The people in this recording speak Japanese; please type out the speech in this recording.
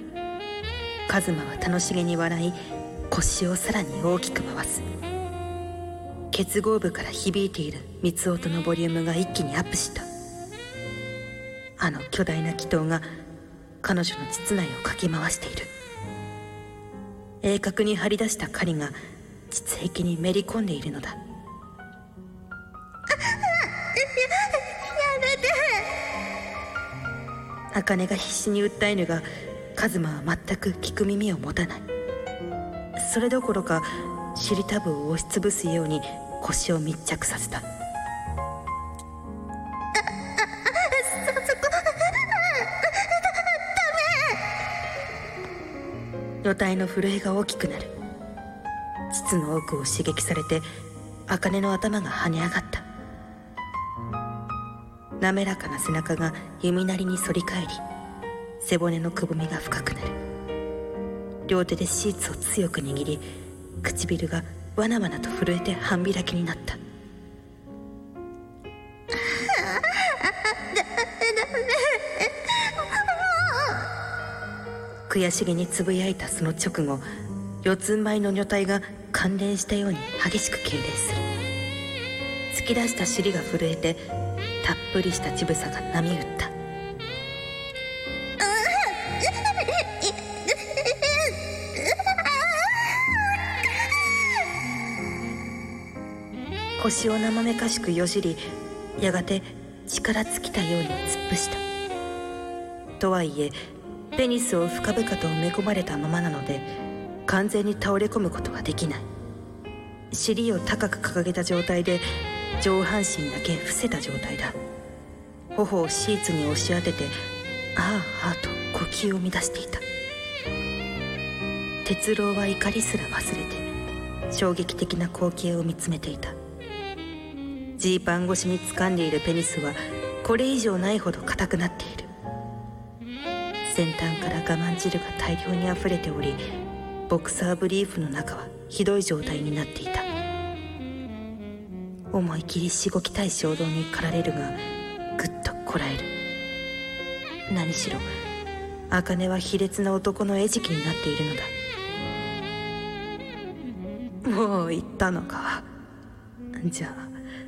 カズマは楽しげに笑い腰をさらに大きく回す結合部から響いている三音のボリュームが一気にアップしたあの巨大な祈祷が彼女の膣内をかき回している鋭角に張り出した狩りが膣壁にめり込んでいるのだ茜が必死に訴えるがカズマは全く聞く耳を持たないそれどころか尻タブを押しつぶすように腰を密着させた女体の震えが大きくなる膣の奥を刺激されて茜の頭が跳ね上がった滑らかな背中が弓なりに反り返り背骨のくぼみが深くなる両手でシーツを強く握り唇がわなわなと震えて半開きになった悔しげにつぶやいたその直後四つん這いの女体が関連したように激しく痙攣する突き出した尻が震えてたっぷりした乳房が波打った腰を生めかしくよじりやがて力尽きたように突っ伏したとはいえペニスを深々と埋め込まれたままなので完全に倒れ込むことはできない尻を高く掲げた状態で上半身だけ伏せた状態だ頬をシーツに押し当ててああああと呼吸を乱していた哲郎は怒りすら忘れて衝撃的な光景を見つめていたジーパン越しに掴んでいるペニスはこれ以上ないほど硬くなっている先端から我慢汁が大量に溢れておりボクサーブリーフの中はひどい状態になっていた思い切りしごきたい衝動に駆られるがぐっとこらえる何しろ茜は卑劣な男の餌食になっているのだもう行ったのかじゃあ